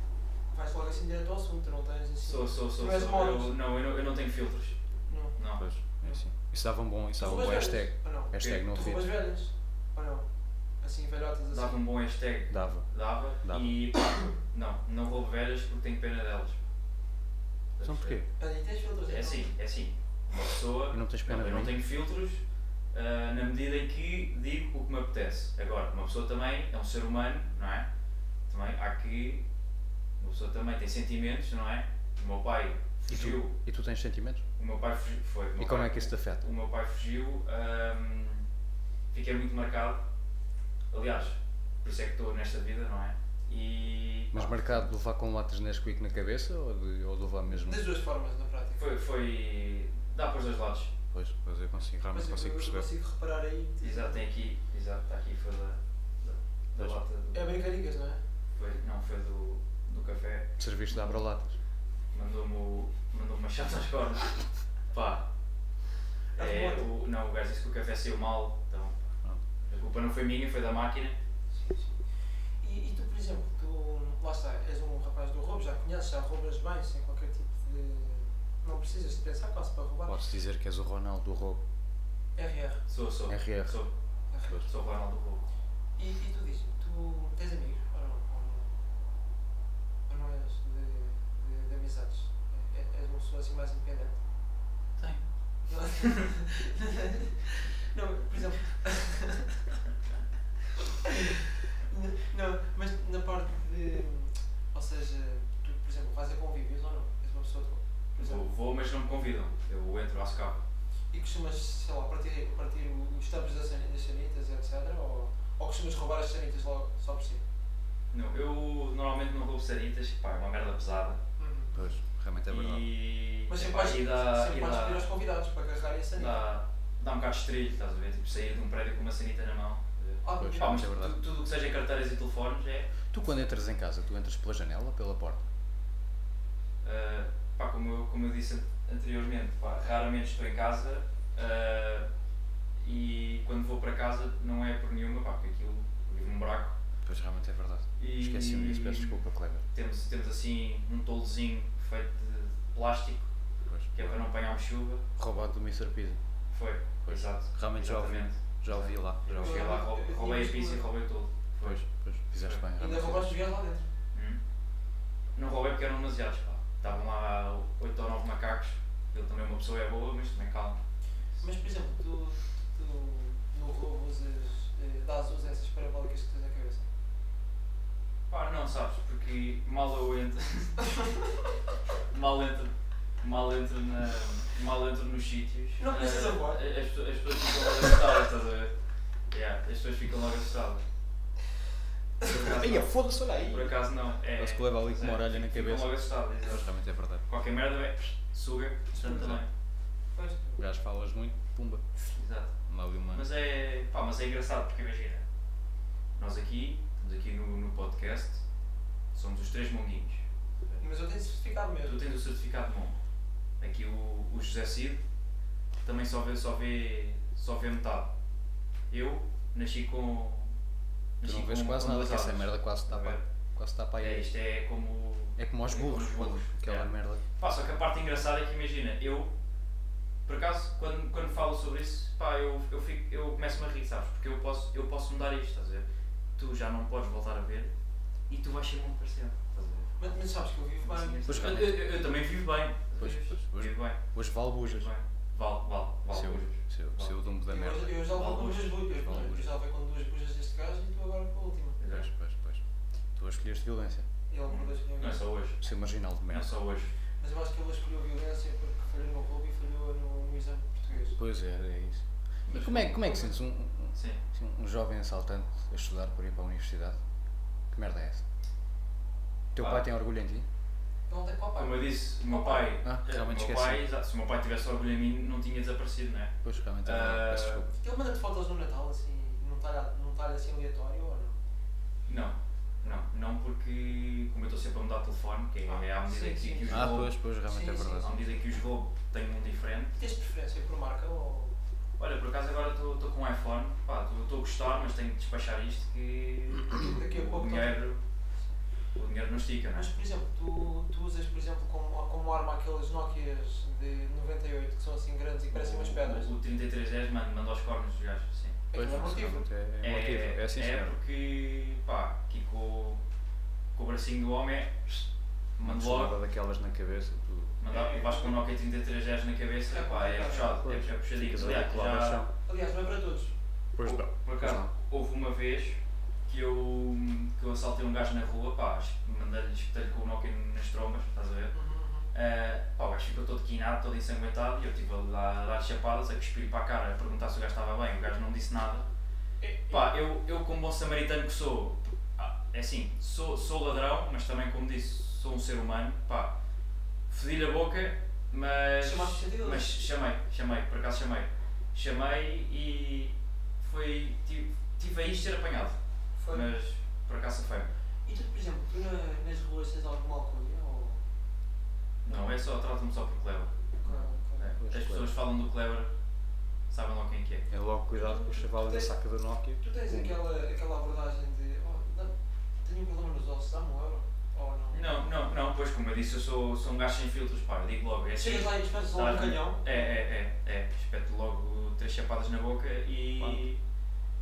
Vais logo assim direto ao assunto, tu não tens assim. Sou, sou, sou. Tu és sou. monos. Eu, não, eu não, eu não tenho filtros. Não. Não. Pois, é assim. Isso dava um bom, isso Tu dava um roubas bom velhas? hashtag. Ou É, não? Hashtag no Tu roubas ouvido. velhas? Ou não? Assim, velhotas Dava assim. um bom hashtag. Dava. Dava. Dava. E pá, não, não roubo velhas porque tenho pena delas. Então porquê? Ah, e tens filtros É então? assim, é assim. Uma pessoa. E não tens pena eu de não mim? tenho filtros ah, na medida em que digo o que me apetece. Agora, uma pessoa também é um ser humano, não é? Também há que. Uma pessoa também tem sentimentos, não é? O meu pai E fugiu. tu, e tu tens sentimentos? O meu pai fugiu. Foi. o meu E como pai- é que isso te afeta? O meu pai fugiu, hum, fiquei muito marcado. Aliás, por isso é que estou nesta vida, não é? E. Mas pá, marcado de levar com latas de Nesquik na cabeça ou de, ou de levar mesmo? Das duas formas, na prática. Foi, foi. dá para os dois lados. Pois, pois eu consigo, realmente Mas eu consigo eu perceber. consigo reparar aí. Exato, tem aqui. Exato, está aqui, foi da. da, Pois. da lata. do- É brincarigas, não é? foi, não, foi do, do café. Serviço de abra-latas. Mandou-me o- mandou-me uma chata às cordas. Pá. É, Arrumou-te. o, não, o gajo disse que o café saiu mal, então. Ah. pá, A culpa não foi minha, foi da máquina. Sim, sim. E, e tu, por exemplo, tu lá está, és um rapaz do roubo, já conheces, já roubas bem, sem qualquer tipo de. Não precisas de pensar quase para roubar. Podes dizer que és o Ronaldo do roubo. RR. Sou, sou. RR. Sou, sou o Ronaldo Roubo. E, e tu dizes-me, tu tens amigos? Ou não? Ou não, ou não és de, de, de amizades? É- é- És uma pessoa assim mais independente? Tenho. Não, por exemplo. Não, mas na parte de. Ou seja, tu, por exemplo, vais a convívios ou não? És uma pessoa. de- Por Vou, exemplo, vou, mas não me convidam. Eu entro, faço cabo. e costumas, sei lá, partir, partir o- os tampos das sani- das sanitas, etc. Ou, ou costumas roubar as sanitas logo só por si? Não, eu normalmente não roubo sanitas, pá, é uma merda pesada. Pois, realmente é verdade. E. Mas sempre epá, vais, e dá, sempre e vais pedir aos dá, convidados para carregarem a sanita. dá, dá um bocado de estrilho, estás a ver? Tipo, sair de um prédio com uma sanita na mão. Ah, Pois. porque- Pá, mas é verdade. tu- tudo o que seja carteiras e telefones é. Tu quando entras em casa, tu entras pela janela ou pela porta? Uh, pá, como, eu, como eu disse an- anteriormente, pá, raramente estou em casa uh, e quando vou para casa não é por nenhuma, pá, porque aquilo eu vivo num buraco. Pois, realmente é verdade. E- Esqueci-me disso, peço desculpa, Cleber. Temos, temos assim um toldozinho feito de plástico, Pois, que é para não apanharmos chuva. Roubado do Mr. Pizza. Foi, Pois. exato. Realmente já ouvi, Exatamente. já ouvi lá. Já Eu ouvi cheguei lá. lá, rou- Eu- eu roubei a tinha pizza e isto- roubei tudo. Foi. Pois, pois, fizeste bem. Ainda Realmente. roubaste os gajos lá dentro. Hum. Não roubei porque eram demasiados, pá. Estavam lá 8 ou 9 macacos. Ele também é uma pessoa é boa, mas também calma. Mas, por exemplo, tu, tu no roubo usas, eh, dás uso a essas parabólicas que tens na cabeça. Pá, não sabes, porque mal eu entro. mal entro. Mal entro, na, mal entro nos sítios. Não eh, precisa voar. As, pessoas- as pessoas ficam logo assustadas, estás a ver? Yeah, as pessoas ficam logo assustadas. Por acaso, Eia, foda-se, olha não. aí. Por acaso não. É, Parece que leva ali com uma é, orelha na Ficam cabeça. logo assustadas, exato. Pois, realmente é verdade. Qualquer merda, bem, suga, portanto Exato. também. Pois. O gajo falas muito, pumba. Exato. Dá ali uma. Mas é, pá, mas é engraçado porque imagina, nós aqui, estamos aqui no, no podcast, somos os três monguinhos. Mas eu tenho certificado Tu mesmo. tens o certificado mongo. Aqui o, o José Cid também só vê, só vê, só vê metade. Eu nasci com. Tu nasci não vês com- quase com nada, duas que essa asas. merda quase Estás a tapa, ver? quase tapa aí. É, isto é como. É como aos é como burros, os quando- burros, aquela é. merda. Pá, só que a parte engraçada é que imagina, eu, por acaso, quando, quando falo sobre isso, pá, eu, eu, fico- eu começo-me a rir, sabes? Porque eu posso, eu posso mudar isto, estás a ver? Tu já não podes voltar a ver e tu vais ser muito parecido, estás a ver? Mas, mas sabes que eu vivo Assim, bem. é- Pois, eu, realmente. eu, eu também vivo bem, Pois, pois, pois. vivo bem, Hoje vale bujas. é vivo bem. é? Vale, vale, vale. Se eu- hoje. se eu- se eu dumbo da Eu, merda. eu já levei com Alguns. duas bujas. não é? Alguns. Eu já levei com duas bujas deste gajo e tu agora com a última. Pois, Exato. pois, pois. Tu escolheste violência. Ele mudou as Não é só hoje, Ser marginal de não é merda. só hoje. Mas eu acho que ele escolheu violência porque falhou no clube e falhou no, no exame português. Pois é, é isso. E Mas como é, como é que sentes um, um, Sim. assim, um jovem assaltante a estudar por ir para a universidade? Que merda é essa? O teu Ah. pai tem orgulho em ti? Não tem qual Como eu pai. disse, o meu pai, Ah, eh, o realmente meu esqueci. pai exato, se o meu pai tivesse orgulho em mim, não tinha desaparecido, não é? Pois realmente é Ah. verdade. Peço desculpa. Ele manda-te fotos no Natal assim, num talho, num talho assim aleatório ou não? Não, não, não porque como eu estou sempre a mudar de telefone, que é Ah, à medida sim, que, sim. que os Ah, vou, pois, pois, realmente Sim, é sim. verdade. à medida que os vou tenho um diferente. Tens preferência por marca ou. Olha, por acaso agora estou estou com um iPhone, pá, estou- estou a gostar, mas tenho que despachar isto que Daqui a o pouco dinheiro. O dinheiro não estica, não é? Mas por exemplo, tu, tu usas por exemplo como, como arma aqueles Nokias de 98 que são assim grandes e que parecem umas O- pedras. O, o 3310 manda, manda aos cornos dos gajos, sim. Aquilo Pois, é mas motivo. realmente é é motivo. É assim, é senhor. porque, pá, aqui com, o- com o bracinho do homem é. Uma Mando logo. tesourada daquelas na cabeça. Tu... Mandar, vais com o Nokia 33 gajos na cabeça, É pá, é complicado. puxado, é, É. Pois, é puxadinho. ficas ali Aliás, colado ao já, chão. Aliás, não é para todos. Pois não. por Pois acaso, não. houve uma vez que eu, que eu assaltei um gajo na rua, pá, es- mandei-lhe, espetei-lhe com o Nokia nas trombas, estás a ver? Ah, pá, o gajo ficou todo quinado, todo ensanguentado e eu estive a dar, a dar chapadas, a cuspir para a cara, a perguntar se o gajo estava bem, o gajo não disse nada. É, Pá, eu, eu como bom samaritano que sou, ah, é assim, sou, sou ladrão, mas também, como disse, sou um ser humano, pá, fedi-lhe a boca, mas... Chamaste sentido? Mas chamei, chamei, por acaso chamei. Chamei e foi, tive, tive a isto ser apanhado, Foi. mas por acaso foi. E tu, por exemplo, tu na- nas ruas tens alguma alcunha ou. Não, é só, tratam-me só por Cleber. É, Pois, As Cleber. pessoas falam do Cleber, sabem logo quem que é. É logo cuidado com o chaval da saca da Nokia. Tu tens Hum. aquela, aquela abordagem de. Oh, dá- tenho um problema nos ossos, dá-me um euro? Ou não? Não, não, não, pois como eu disse, eu sou, sou um gajo sem filtros, pá, eu digo logo, é assim. Chegas lá e dispensas lá um Dá-me- canhão. É, é, é, é. Espeto logo três chapadas na boca e.